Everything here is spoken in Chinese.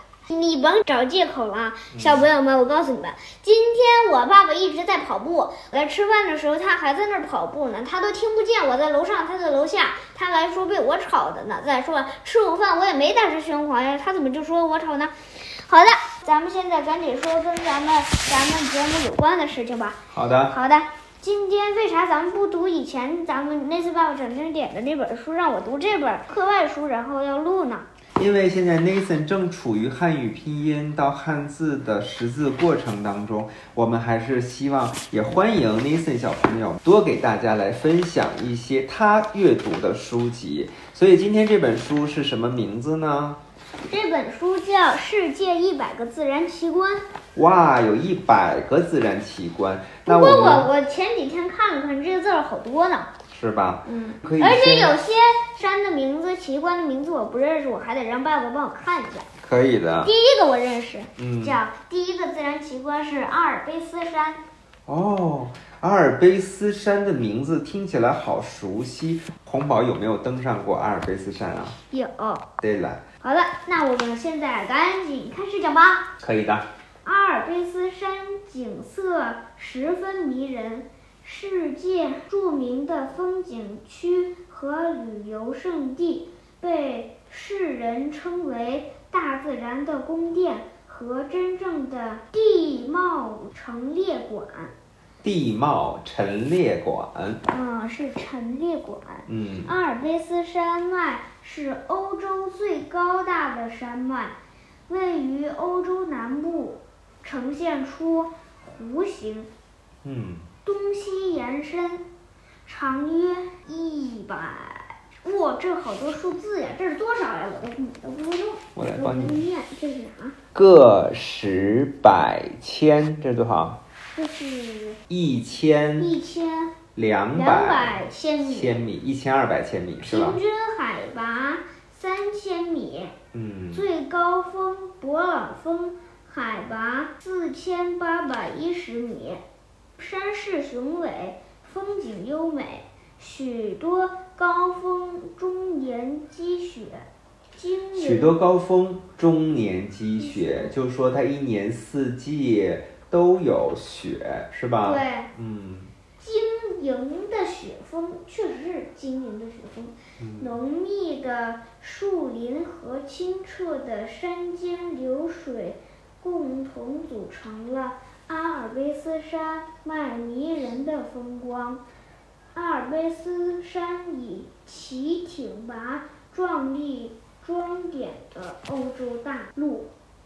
你甭找借口了啊，小朋友们，我告诉你们，今天我爸爸一直在跑步，我在吃饭的时候他还在那儿跑步呢，他都听不见我在楼上，他在楼下，他还说被我吵的呢。再说吃午饭我也没大声喧哗呀，他怎么就说我吵呢？好的，咱们现在赶紧说跟咱们咱们节目有关的事情吧。好的，好的，今天为啥咱们不读以前咱们那次爸爸讲经典的那本书，让我读这本课外书，然后要录呢？因为现在 Nathan 正处于汉语拼音到汉字的识字过程当中，我们还是希望也欢迎 Nathan 小朋友多给大家来分享一些他阅读的书籍。所以今天这本书是什么名字呢？这本书叫《世界一百个自然奇观》。哇，有一百个自然奇观。那不过我们我我前几天看了看，这个字儿好多呢。是吧？嗯，可以而且先有些山的名字、奇观的名字我不认识，我还得让爸爸帮我看一下。可以的第，一个我认识，啊嗯，叫第一个自然奇观是阿尔卑斯山。哦，阿尔卑斯山的名字听起来好熟悉。红宝有没有登上过阿尔卑斯山啊？有，对了，好了，那我们现在赶紧开始讲吧。可以的。阿尔卑斯山景色十分迷人，世界著名的风景区和旅游胜地，被世人称为大自然的宫殿和真正的地貌陈列馆。地貌陈列馆，嗯，是陈列馆。嗯，阿尔卑斯山脉是欧洲最高大的山脉，位于欧洲南部，呈现出弧形，嗯，东西延伸，长约一百。哇，这好多数字呀！这是多少呀？我都我都不会弄，我来我帮不会你。念。这是啥？个十百千，这是多少？这是一千一千嗯两两百百千米，千米，一千二百千米是吧平？均海拔三千米。嗯，最高峰勃朗峰海拔四千八百一十米，山势雄伟，风景优美，许多高峰终年积雪，惊人许多高峰终年积雪，就说它一年四季都有雪，是吧？对嗯，晶莹的雪峰，确实是晶莹的雪峰，嗯浓密的树林和清澈的山间流水共同组成了阿尔卑斯山脉迷人的风光。阿尔卑斯山以其挺拔壮丽装点的欧洲大陆。